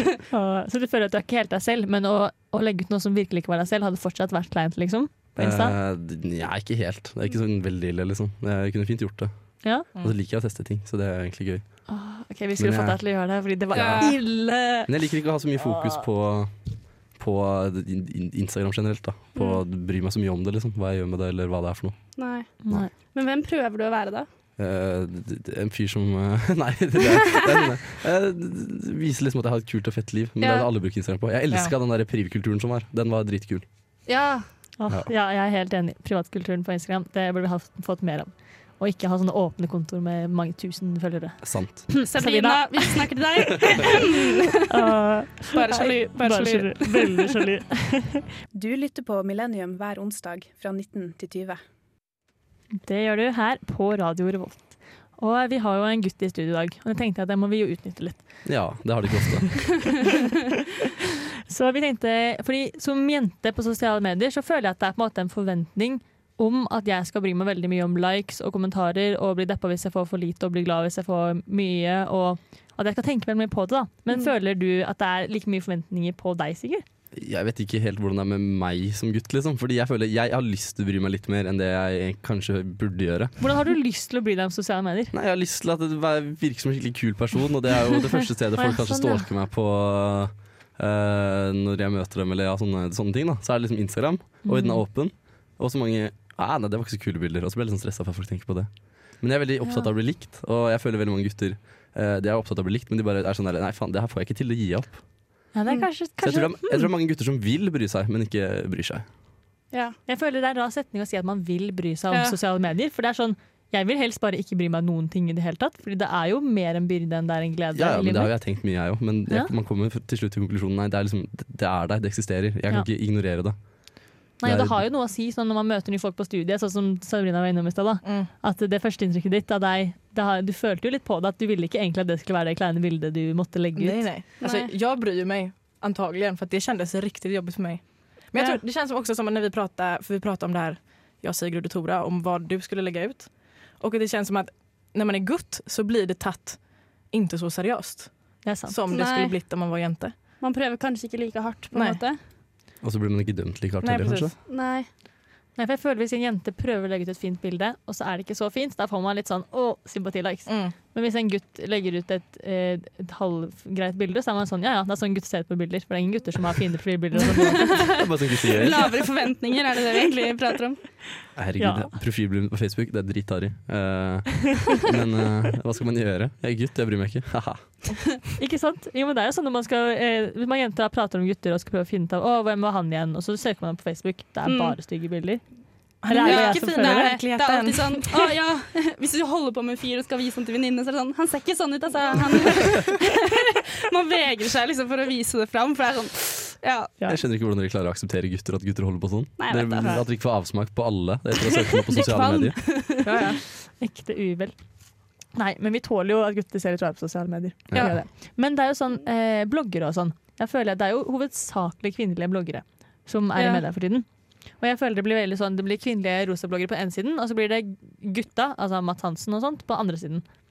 Så du føler at du er ikke helt deg selv, men å, å legge ut noe som virkelig ikke var deg selv, hadde fortsatt vært kleint, liksom? På Insta? Uh, ja, ikke helt. Det er ikke sånn veldig ille, liksom. Jeg kunne fint gjort det. Ja? Og så liker jeg å teste ting, så det er egentlig gøy. Ok, Vi skulle fått deg til å gjøre det, fordi det var Ja. ille! Men jeg liker ikke å ha så mye fokus på, på in- in- Instagram generelt. da På å bry meg så mye om det, liksom. Hva jeg gjør med det, eller hva det er for noe. Nei. Nei. Men hvem prøver du å være, da? Eh, d- en fyr som uh, Nei, det, det, det, det, viser liksom at jeg har et kult og fett liv. Men det Ja. er det alle bruker Instagram på. Jeg elska den der privkulturen som var. Den var dritkul. Ja. Åh, ja, jeg er helt enig. Privatkulturen på Instagram det burde vi ha fått mer av. Og ikke ha sånne åpne kontor med mange tusen følgere. Sant. Sabrina, vi snakker til deg. Bare sjalu. Bare sjalu. Veldig sjalu. Du lytter på Millennium hver onsdag fra 19 til 20. Det gjør du her på Radio Revolt. Og vi har jo en gutt i studio i dag, og det tenkte jeg at det må vi jo utnytte litt. Ja, det har det ikke ofte. Så vi tenkte, fordi Som jente på sosiale medier så føler jeg at det er på en måte en forventning om at jeg skal bry meg veldig mye om likes og kommentarer og bli deppa hvis jeg får for lite og bli glad hvis jeg får mye. Og at jeg skal tenke veldig mye på det. da. Men Mm. føler du at det er like mye forventninger på deg, Sigurd? Jeg vet ikke helt hvordan det er med meg som gutt, liksom. Fordi jeg føler jeg har lyst til å bry meg litt mer enn det jeg kanskje burde gjøre. Hvordan har du lyst til å bry deg om sosiale medier? Nei, Jeg har lyst til at det virker som en skikkelig kul person, og det er jo det første stedet folk kanskje sånn, ja. stalker meg på Uh, når jeg møter dem, eller ja, sånne, sånne ting. da Så er det liksom Instagram, og den er Mm. åpen. Og så mange ah, Nei, det var ikke så kule bilder. Og så ble jeg litt sånn stressa for at folk tenker på det. Men jeg er veldig opptatt av å bli likt, og jeg føler veldig mange gutter eh, De er opptatt av å bli likt, men de bare er sånn der Nei, faen, det her får jeg ikke til å gi opp. Ja, det er kanskje, Så jeg tror, det er, jeg tror det er mange gutter som vil bry seg, men ikke bryr seg. Ja. Jeg føler det er en rar setning å si at man vil bry seg om Ja. sosiale medier. For det er sånn jeg vil helst bare ikke bry meg om noen ting i det hele tatt. Fordi det er jo mer en byrde enn det er en glede. Ja, ja, i men Det har livet. jo jeg tenkt mye, jeg òg. Men jeg, Ja. man kommer til slutt til konklusjonen nei, det er, liksom, det er der, det eksisterer. Jeg kan Ja. ikke ignorere det. Nei, det har jo noe å si sånn når man møter nye folk på studiet, sånn som Sabrina var innom i stad. Mm. At det første inntrykket ditt av deg det har, Du følte jo litt på det, at du ville ikke egentlig at det skulle være det kleine bildet du måtte legge ut. Nei, nei. Alltså, jeg bryr meg antagligen for det kjennes riktig jobbigt for meg. Men jag tror, det kjennes også som når vi prater, for vi prater om det her, jeg, Sigrid og Tora, om hva du skulle legge ut. Og det kjennes som at når man er gutt så blir det tatt ikke så seriøst Det er sant. som det skulle blitt om man var jente. Man prøver kanskje ikke like hardt, på en Nei. måte. Og så blir man ikke dømt like hardt heller, kanskje. Nei. Nei, for jeg føler Hvis en jente prøver å legge ut et fint bilde, og så er det ikke så fint, da får man litt sånn å, sympatilikes. Mm. Men hvis en gutt legger ut et, eh, et halvgreit bilde, så er man sånn ja ja, det er sånn gutter ser på bilder. For det er ingen gutter som har fine profilbilder. sånn sånn. Lavere forventninger, er det det vi egentlig prater om? Herregud, Ja. profilbilder på Facebook, det er dritharry. Uh, men uh, hva skal man gjøre? Jeg er gutt, jeg bryr meg ikke. Ikke sant? Jo, men det er jo sånn når man skal eh, Hvis man jenter prater om gutter og skal prøve å finne ut av Å, hvem var han igjen, og så søker man på Facebook. Det er Mm. bare stygge bilder. Er det är jeg som finare føler det? Det er alltid sånn Å ja, hvis du holder på med en fyr og skal vise den til venninne, så er det sånn Han ser ikke sånn ut, altså. Han, man vegrer seg liksom for å vise det fram, for det er sånn Ja. Ja. Jeg skjønner ikke hvordan dere klarer å akseptere gutter at gutter holder på sånn. Nei, Dere, det. at dere ikke får avsmak på alle etter å ha søkt meg på sosiale medier. Ja, ja. Ekte uvel. Nei, men vi tåler jo at gutter ser litt rare på sosiale medier. Ja. det. Men det er jo sånn eh, bloggere og sånn. Jeg føler at Det er jo hovedsakelig kvinnelige bloggere som er Ja. i media for tiden. Og jeg føler det blir veldig sånn Det blir kvinnelige rosabloggere på ene siden, og så blir det gutta, altså Matt Hansen og sånt, på andre siden.